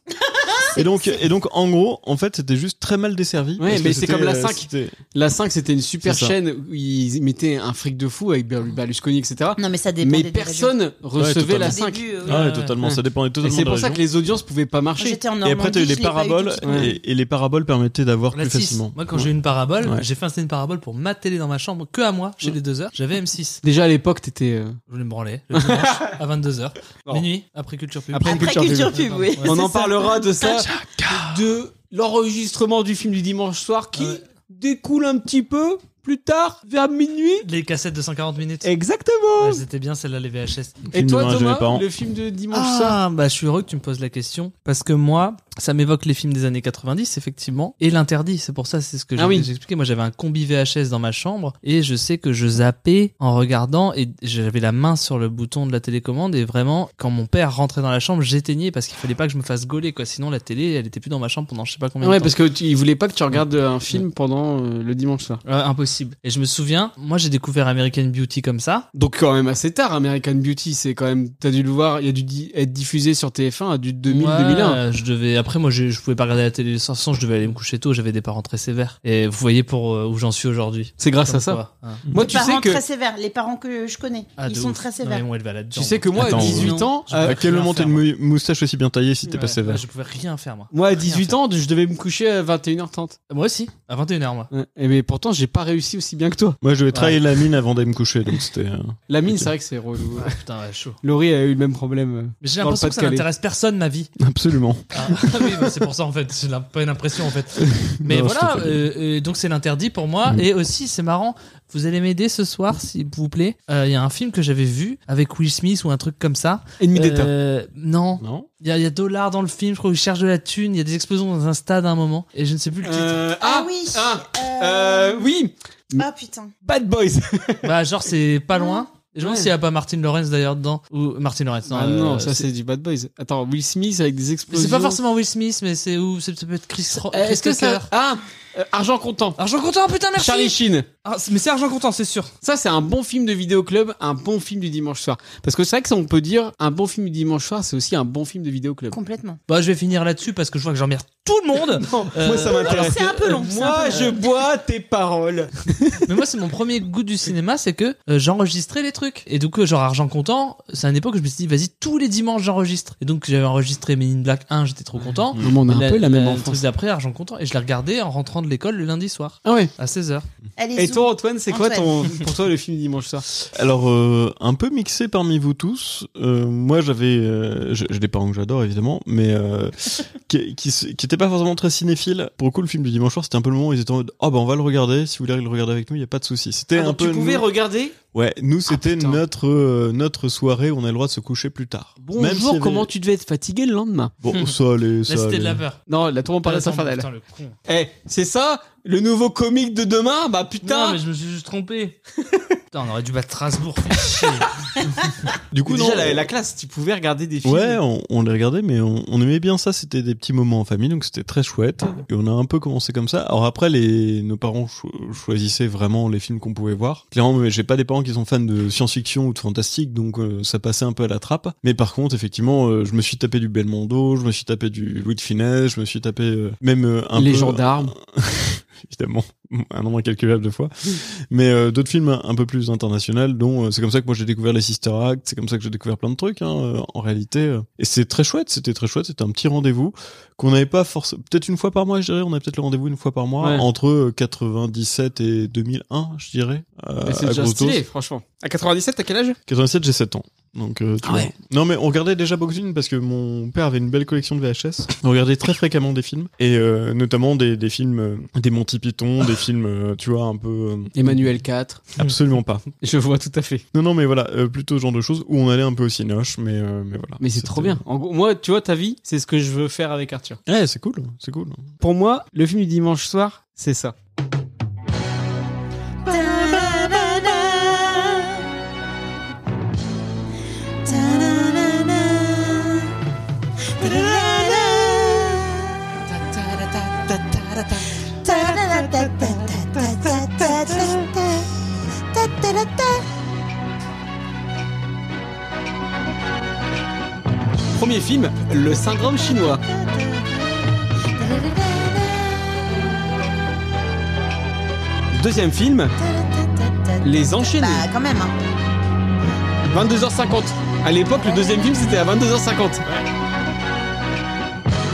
Et donc, et donc, en gros, en fait, c'était juste très mal desservi. Ouais, parce que mais c'est c'était, comme la euh, 5. c'était- La 5, c'était une super C'est ça. chaîne où ils mettaient un fric de fou avec Berlu- Berlusconi, etc. Non mais ça dépend. Mais personne recevait totalement. la Au 5. euh, Ah ouais, Ouais. totalement. Ouais. Ça dépendait Et totalement c'est de la pour ça région. que les audiences pouvaient pas marcher. J'étais en Et Normandie. après, t'as eu les je l'ai pas paraboles, eu tout de suite. Ouais. et, et les paraboles permettaient d'avoir La plus 6. facilement. Moi, quand j'ai eu une parabole, Ouais. j'ai fait installer une parabole pour ma télé dans ma chambre, que à moi, chez les 2 heures. J'avais M6. Déjà à l'époque, t'étais. euh, Je voulais me branler le dimanche à 22h. Non. Minuit, après culture pub. Après Après Culture culture, Pub. pub, oui. Ouais, On C'est en ça. parlera de ça, de l'enregistrement du film du dimanche soir qui Ouais. découle un petit peu plus tard, vers minuit. Les cassettes de 140 minutes. Exactement. Ouais, C'était bien celle-là, les VHS. Et Film de toi, Noël chez mes Thomas, parents. le film de dimanche soir Ah, bah, je suis heureux que tu me poses la question. Parce que moi, ça m'évoque les films des années 90, effectivement. Et l'interdit. C'est pour ça, c'est ce que Ah j'ai oui. j'ai expliqué. Moi, j'avais un combi VHS dans ma chambre. Et je sais que je zappais en regardant. Et j'avais la main sur le bouton de la télécommande. Et vraiment, quand mon père rentrait dans la chambre, j'éteignais parce qu'il fallait pas que je me fasse gauler, quoi. Sinon, la télé, elle était plus dans ma chambre pendant je sais pas combien Ouais, de temps. parce que tu, il voulait pas que tu regardes un film pendant euh, le dimanche soir. Euh, impossible. Et je me souviens, moi, j'ai découvert American Beauty comme ça. Donc quand même assez tard, American Beauty, c'est quand même, t'as dû le voir, il a dû di- être diffusé sur TF1 à du 2000-2001. Ouais, Je devais. Après, moi, je, je pouvais pas regarder la télé le soir. Sans, je devais aller me coucher tôt. J'avais des parents très sévères. Et vous voyez pour euh, où j'en suis aujourd'hui. Ah, C'est grâce à Comme ça. quoi, hein. Moi, Les tu sais parents que, très sévères, les parents que je connais, Ah, ils de sont ouf. très Non, sévères. mais moi, elle va là-dedans. tu sais que moi, Attends, à 18 ans, je- euh, À quel rien moment t'as faire, une mou- moustache aussi bien taillée si t'es Ouais, pas sévère Je pouvais rien faire, moi. moi à Rien 18 ans, je devais me coucher à 21h30. faire. Moi aussi, à 21h, moi. Ouais. Et Eh, mais pourtant, j'ai pas réussi aussi bien que toi. Moi, je vais trahir la mine avant d'aller me coucher, donc c'était. euh, La mine, Ok. c'est vrai que c'est relou. Ah, putain, ouais, chaud. Laurie a eu le même problème. euh, Mais j'ai Dans le l'impression que ça Pas-de-Calais. n'intéresse personne ma vie. Absolument. Ah, oui, bah, c'est pour ça en fait. C'est la- pas une impression en fait. Mais Non, voilà, je te fais- euh, euh, donc c'est l'interdit pour moi. Mm. Et aussi, c'est marrant, vous allez m'aider ce soir, s'il vous plaît. Euh, Il y a un film que j'avais vu avec Will Smith ou un truc comme ça. Ennemi d'État. Euh, non, Non il y, a- il y a dollars dans le film, je crois qu'il cherche de la thune, il y a des explosions dans un stade à un moment. Et je ne sais plus le titre. Euh, Ah oui. ah, Euh, euh, oui, Ah putain. Bad Boys. Bah, genre, c'est pas loin. Et Je me demande Ouais. s'il n'y a pas Martin Lawrence d'ailleurs dedans. Ou Martin Lawrence, non. Ah euh, non, ça c'est du Bad Boys. Attends, Will Smith avec des Mais explosions. C'est pas forcément Will Smith, mais c'est où C'est- Ça peut être Chris, Ro- Euh, Chris Est-ce que Tucker. ça. Ah euh, Argent comptant. Argent content, putain, merci Charlie Sheen. Ah, c'est- Mais c'est argent content, c'est sûr. Ça, c'est un bon film de vidéoclub, un bon film du dimanche soir. Parce que c'est vrai que ça, on peut dire, un bon film du dimanche soir, c'est aussi un bon film de vidéoclub. Complètement. Bah, je vais finir là-dessus parce que je vois que j'emmerde tout le monde. Non, Euh, moi, ça m'intéresse. C'est un peu long. c'est un peu Moi, long. je bois tes paroles. mais moi, c'est mon premier goût du cinéma, c'est que euh, j'enregistrais les trucs. Et du coup, genre argent content, c'est à une époque où je me suis dit, vas-y, tous les dimanches, j'enregistre. Et donc, j'avais enregistré Men in Black 1, j'étais trop content. Mm. on a un peu la même le enfance. truc d'après, argent content. Et je la regardais en rentrant de l'école le lundi soir, Ah ouais. à 16h. Allez, Et zou. toi, Antoine, c'est quoi ton, Antoine. pour toi le film du dimanche soir Alors, euh, un peu mixé parmi vous tous. Euh, moi, j'avais. euh, je- J'ai des parents que j'adore, évidemment, mais. euh, qui qui s- qui étaient pas forcément très cinéphiles. Pour le coup, le film du dimanche soir, c'était un peu le moment où ils étaient en mode Oh, bah, on va le regarder. Si vous voulez le regarder avec nous, il n'y a pas de souci. C'était Ah, un donc, peu. Tu pouvais nous- regarder Ouais, nous, c'était putain. notre, euh, notre soirée où on a le droit de se coucher plus tard. Même s'il y Bonjour, avait- comment tu devais être fatigué le lendemain Bon, ça allait, ça La cité de allait. la peur. Non, la tour on parle à Attends, Saint-Fernel. putain, le con. Eh, c'est ça Le nouveau comique de demain Bah Non, putain mais je me suis juste trompé. Putain, on aurait dû battre Strasbourg. fais chier. Du coup, Déjà, non, la, la classe, tu pouvais regarder des films. Ouais, on, on les regardait, mais on, on aimait bien ça. C'était des petits moments en famille, donc c'était très chouette. Ah. Et on a un peu commencé comme ça. Alors après, les, nos parents cho- choisissaient vraiment les films qu'on pouvait voir. Clairement, mais j'ai pas des parents qui sont fans de science-fiction ou de fantastique, donc euh, ça passait un peu à la trappe. Mais par contre, effectivement, euh, je me suis tapé du Belmondo, je me suis tapé du Louis de Funès, je me suis tapé euh, même euh, un les peu... gendarmes. évidemment un nombre incalculable de fois mais euh, d'autres films un, un peu plus internationaux dont euh, c'est comme ça que moi j'ai découvert les Sister Act c'est comme ça que j'ai découvert plein de trucs hein, euh, en réalité euh. et c'est très chouette c'était très chouette c'était un petit rendez-vous qu'on n'avait pas forcément peut-être une fois par mois je dirais on a peut-être le rendez-vous une fois par mois Ouais. entre euh, 97 et 2001 je dirais euh, Mais c'est à déjà grosso stylé, modo. franchement. À 97, t'as quel âge 87 j'ai 7 ans donc euh, tu Ah vois. ouais. non mais on regardait déjà beaucoup de films parce que mon père avait une belle collection de VHS on regardait très fréquemment des films et euh, notamment des, des films euh, des Monty Python Ah. des films euh, tu vois un peu euh, Emmanuel 4. absolument pas Je vois tout à fait. non non mais voilà euh, plutôt ce genre de choses où on allait un peu au cinoche mais euh, mais voilà Mais c'est trop C'était- bien. En gros, moi, tu vois, ta vie, c'est ce que je veux faire avec Arthur. ouais c'est cool c'est cool Pour moi, le film du dimanche soir, c'est ça. Premier film, Le syndrome chinois. Deuxième film, Les enchaînés. Bah, quand même, hein. 22h50. À l'époque, le deuxième film, c'était à 22h50.